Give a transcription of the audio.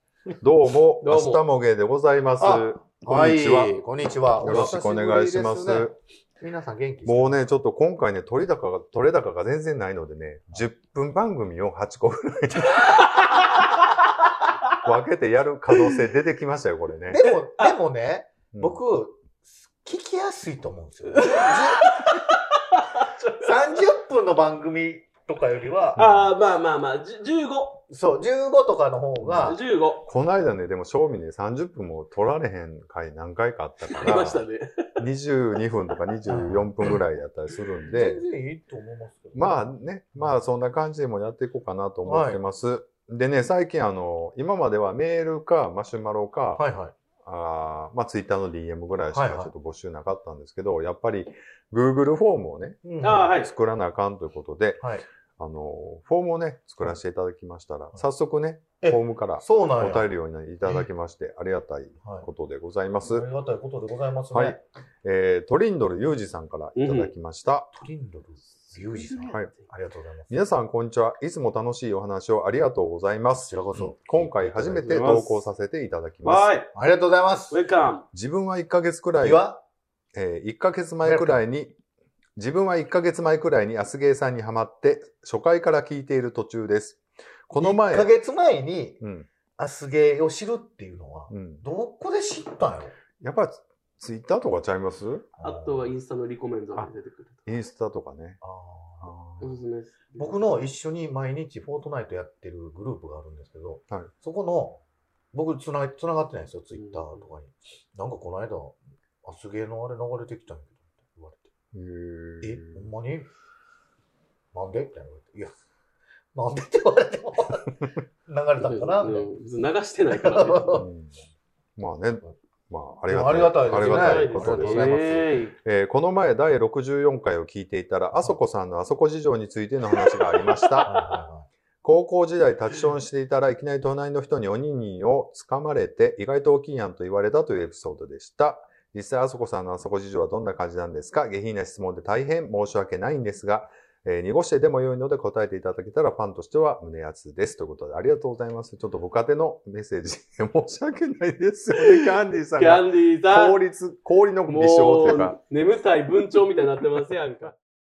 どうも、どうも明日も芸でございます。あよこんにちはい、こんにちは。ろしくお願いしまお久す。ぶりでね皆さん元気ですもうね、ちょっと今回ね、取れ高が、取れ高が全然ないのでね、10分番組を8個ぐらいに分けてやる可能性出てきましたよ、これね。でも、でもね、うん、僕、聞きやすいと思うん ですよ。30分の番組とかよりは、ああ、まあまあまあ、じ15、そう、15とかの方が、 15、この間ね、でも、賞味ね、30分も取られへん回何回かあったあかりまらし、たね。 22分とか24分ぐらいやったりするんで全、然いいと思いますけど。まあね、まあそんな感じでもやっていこうかなと思ってます。でね、最近あの、今まではメールかマシュマロか、はいはい。あーまあツイッターの DM ぐらいしはかいちはいょっと募集なかったんですけど、やっぱり Google フォームをね、うんああ、はい。作らなあかんということで、はい。あの、フォームをね、作らせていただきましたら、早速ね、フえォームからそうなんや。答えるようにいただきまして、ありがたいはいことでございます。ありがたいことでございますね。はい。えー、トリンドルユージさんからいただきました。トリンドル、ユージさん。はいありがとうございます。皆さん、こんにちは。いつも楽しいお話をありがとうございます。こちらこそ今回初めて投稿させていただきます。はい。ありがとうございますウ。ェルカム。自分は1ヶ月くらいい、わえー1ヶ月前くらいに、自分は1ヶ月前くらいにアスゲーさんにハマって、初回から聞いている途中です。この前、 1ヶ月前に、うん、アスゲーを知るっていうのは、うん。どこで知ったんやろやっぱりツイッターとかちゃいますあとはインスタのリコメンドが出てくるインスタとかね。あーと。おすすめです。僕の一緒に毎日フォートナイトやってるグループがあるんですけど、はいそこの、僕つな、つながってないんですよ、ツイッターとかに。なんかこの間、アスゲーのあれ流れてきたんやけど、って言われへて。えー、ほんまになんでみたいな言われて。いや、なんでって言われて も、流れたんかなみたいな。うん別に流してないからね。うんまあね、まあ、ありがたい。ありがたいですねありがたいことありがとですうございますええーこの前第64回を聞いていたら、あそこさんのあそこ事情についての話がありまし た。は高校時代立ちションしていたらいきなり隣の人におににを掴まれて意外と大きいやんと言われたというエピソードでした。実際あそこさんのあそこ事情はどんな感じなんですか下品な質問で大変申し訳ないんですが、えー濁してでも良いので答えていただけたらファンとしては胸熱です。ということでありがとうございます。ちょっと僕宛てのメッセージ申し訳ないですよね、キャンディーさーんキャが。ンディーさん。効率、氷の微笑っていうかも。う、眠たい文鳥みたいになってますやんか。